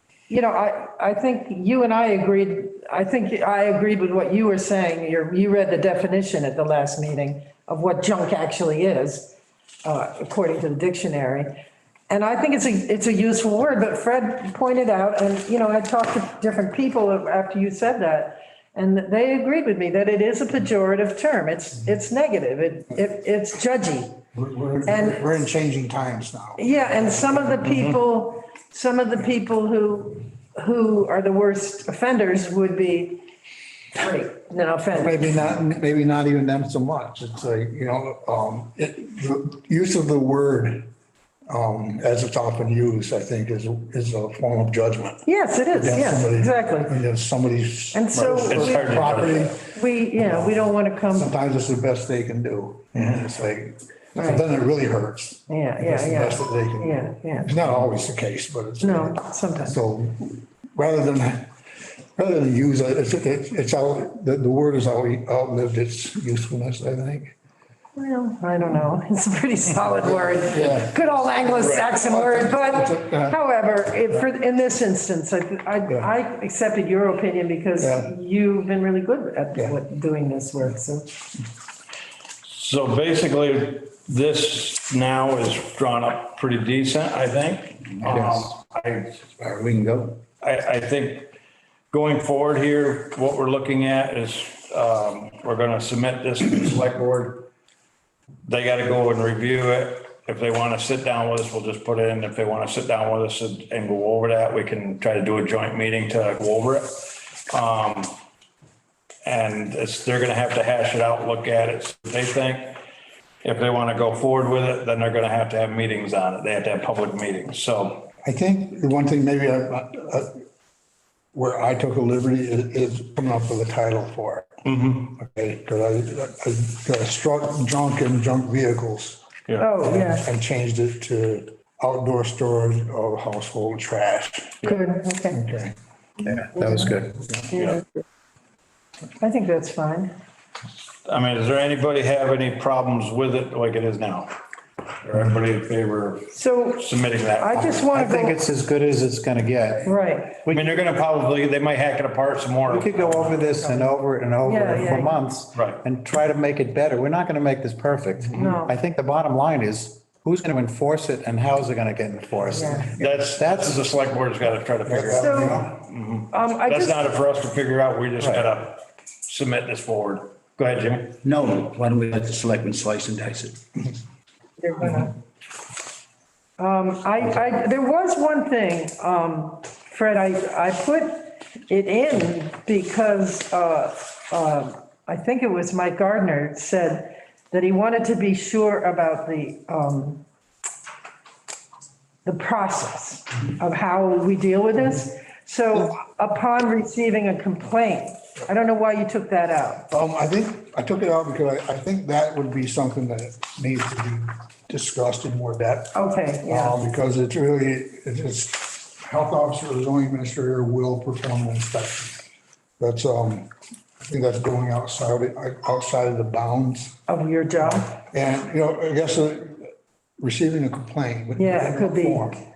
you know, I, I think you and I agreed, I think I agreed with what you were saying. You're, you read the definition at the last meeting of what junk actually is, uh, according to the dictionary. And I think it's a, it's a useful word, but Fred pointed out, and, you know, I talked to different people after you said that, and they agreed with me that it is a pejorative term. It's, it's negative. It, it, it's judgy. We're, we're- And- we're in changing times now. Yeah, and some of the Mm-hmm. people, some of the people who, who are the worst offenders would be, free, no offense. Maybe not, maybe not even them so much. It's like, you know, um, it, the use of the word, um, as it's often used, I think is, is a form of judgment. Yes, it is, against yes, somebody- exactly. Against somebody's. And so It's hard to Property, judge. We, you know, we don't want to come, sometimes it's the best they can do. And it's like, so then it really hurts. yeah, It's yeah, the best yeah, that they can. do. yeah, yeah. It's not always the case, but it's. No, sometimes. So rather than, rather than use it, it's, it's it's out, the, the word has out- outlived its usefulness, I think. Well, I don't know, it's a pretty solid word. Yeah. Good old Anglo-Saxon word, It's a- yeah. but however, if, for, in this instance, I, I, I accepted your opinion because Yeah. you've been really good at Yeah. what- doing this work, so. So basically, this now is drawn up pretty decent, I think. Um, Yes. I, All right, we can go. I, I think going forward here, what we're looking at is, um, we're gonna submit this to the select board. They gotta go and review it. If they wanna sit down with us, we'll just put it in. If they wanna sit down with us and and go over that, we can try to do a joint meeting to go over it. Um, and it's, they're gonna have to hash it out, look at it, see what they think. If they wanna go forward with it, then they're gonna have to have meetings on it. They have to have public meetings, so. I think the one thing maybe I, I- where I took a liberty is, is coming up with a title for it. Mm-hmm. Okay, because I, I struck junk and junk vehicles. Oh, yeah, And changed it to outdoor storage of household trash. good, okay. Okay. That was good. Yeah. I think that's fine. I mean, does there anybody have any problems with it like it is now? Or everybody in favor of So submitting that? I just I want to think go, it's as good as it's gonna get. right, I mean, they're gonna probably, they might hack it apart some more. We could go over this and over it and over Yeah, it yeah. for months. Right. And try to make it better. We're not gonna make this perfect. No. I think the bottom line is, who's gonna enforce it and how's it gonna get enforced? Yeah. That's, that's the select board's gotta try to figure out. so, um, I That's just, not for us to figure out, we just gotta submit this forward. Go ahead, Jimmy. No, why don't we let the selectmen slice and dice it? they're gonna- um, I, I, there was one thing, um, Fred, I, I put it in because, uh, uh, I think it was Mike Gardner said that he wanted to be sure about the, um, the process of how we deal with this. So upon receiving a complaint, I don't know why you took that out. Um, I think, I took it out because I, I think that would be something that needs to be discussed in more depth. Okay, Oh, yeah, Uh, because it's really, it's, health officer, or zoning administrator will perform an inspection. That's, um, I think that's going outside, outside of the bounds. of your job. And, you know, I guess uh, receiving a complaint. would- Yeah, it could be. Form,